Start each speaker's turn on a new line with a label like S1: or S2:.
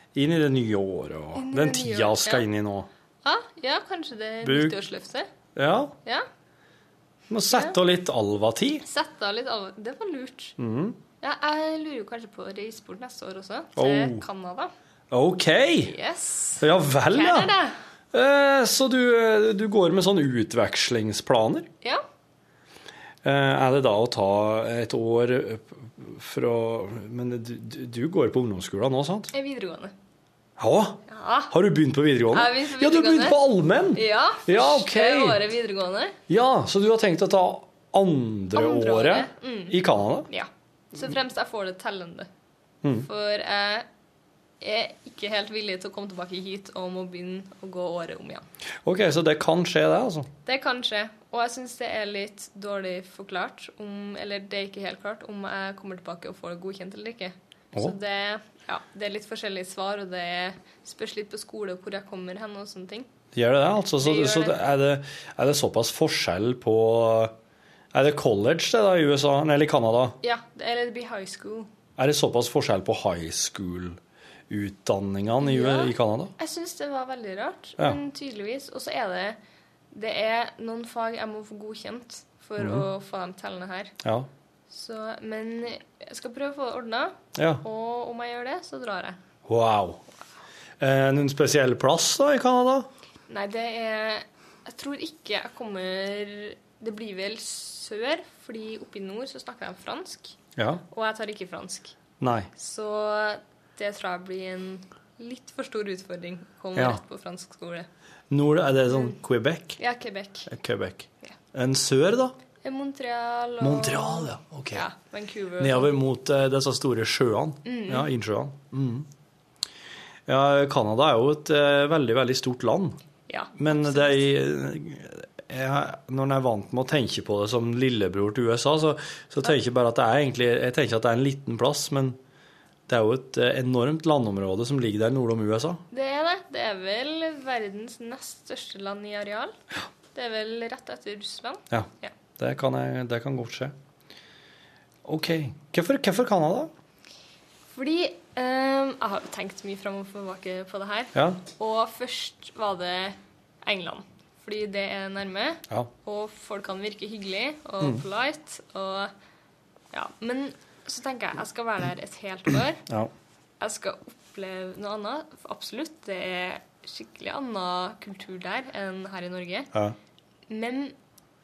S1: inn i det nye året og
S2: Inn i
S1: den
S2: det nye
S1: tida
S2: året,
S1: vi skal
S2: ja.
S1: inn i nå.
S2: Ja, Ah, ja kanskje det er
S1: Bruk-
S2: nyttårsløftet.
S1: Ja,
S2: Ja.
S1: må sette av litt alvatid.
S2: Sett av litt alvor. Det var lurt.
S1: Mm.
S2: Ja, jeg lurer jo kanskje på å reise bort neste år også, til
S1: Oh.
S2: Canada.
S1: OK!
S2: Yes.
S1: Ja vel, ja.
S2: Canada.
S1: Eh, Så du, eh, du går med sånne utvekslingsplaner.
S2: Ja.
S1: Eh, Er det da å ta et år eh, fra Men du, du du går på ungdomsskolen nå, sant?
S2: er Videregående.
S1: Ja?
S2: Ja.
S1: Har du begynt på videregående?
S2: Er vi på
S1: Ja, du har begynt
S2: videregående?
S1: på allmenn!
S2: Ja,
S1: Ja,
S2: første
S1: ok.
S2: året videregående.
S1: Ja, så du har tenkt å ta andre,
S2: Andre året,
S1: året
S2: mm.
S1: i Canada?
S2: Ja. Så fremst jeg får det tellende.
S1: Mm.
S2: For jeg er ikke helt villig til å komme tilbake hit og må begynne å gå året om igjen.
S1: OK, så det kan skje, det, altså.
S2: Det kan skje, og jeg syns det er litt dårlig forklart om Eller det er ikke helt klart om jeg kommer tilbake og får det godkjent eller ikke. Så
S1: Å.
S2: det, ja, det er litt forskjellige svar, og det spørs litt på skole og hvor jeg kommer hen og sånne ting.
S1: Gjør det det? Altså, så
S2: Det gjør
S1: så
S2: det.
S1: Er, det, er det såpass forskjell på Er det college det da i USA, eller i Canada?
S2: Ja, det, eller det blir high school.
S1: Er det såpass forskjell på high school-utdanningene i,
S2: Ja.
S1: i Canada?
S2: Jeg syns det var veldig rart,
S1: Ja.
S2: men tydeligvis. Og så er det Det er noen fag jeg må få godkjent for
S1: Mhm.
S2: å få dem tellende her.
S1: Ja.
S2: Så, men jeg skal prøve å få det ordna,
S1: ja.
S2: og om jeg gjør det, så drar jeg.
S1: Wow. Eh, noen spesiell plass da i Canada?
S2: Nei, det er Jeg tror ikke jeg kommer Det blir vel sør, fordi oppe i nord så snakker de fransk,
S1: Ja.
S2: og jeg tar ikke fransk.
S1: Nei.
S2: Så det tror jeg blir en litt for stor utfordring å komme
S1: Ja.
S2: rett på fransk skole.
S1: Nord, er det
S2: Mm.
S1: sånn Quebec? Eh,
S2: Ja, Quebec. Eh,
S1: Quebec. En sør, da?
S2: Montreal og
S1: Montreal, ja. Ok.
S2: Ja, Vancouver.
S1: Nedover mot eh, disse store sjøene.
S2: Mm.
S1: Ja, innsjøene. Mm. Ja, Canada er jo et eh, veldig, veldig stort land.
S2: Ja.
S1: Men det er, jeg, når en er vant med å tenke på det som lillebror til USA, så, så tenker jeg bare at det er egentlig Jeg tenker at det er en liten plass, men det er jo et eh, enormt landområde som ligger der nordom USA.
S2: Det er det. Det er vel verdens nest største land i areal. Det er vel rett etter Russland.
S1: Ja.
S2: Ja.
S1: Det kan, jeg, det kan godt skje. OK. Hvorfor, hvorfor Canada?
S2: Fordi ehm, jeg har jo tenkt mye fram og tilbake på det her.
S1: Ja.
S2: Og først var det England. Fordi det er nærme,
S1: Ja.
S2: og folkene virker hyggelige og
S1: Mm.
S2: polite. Og, ja. Men så tenker jeg jeg skal være der et helt år.
S1: ja.
S2: Jeg skal oppleve noe annet. For absolutt, det er skikkelig annen kultur der enn her i Norge.
S1: ja.
S2: Men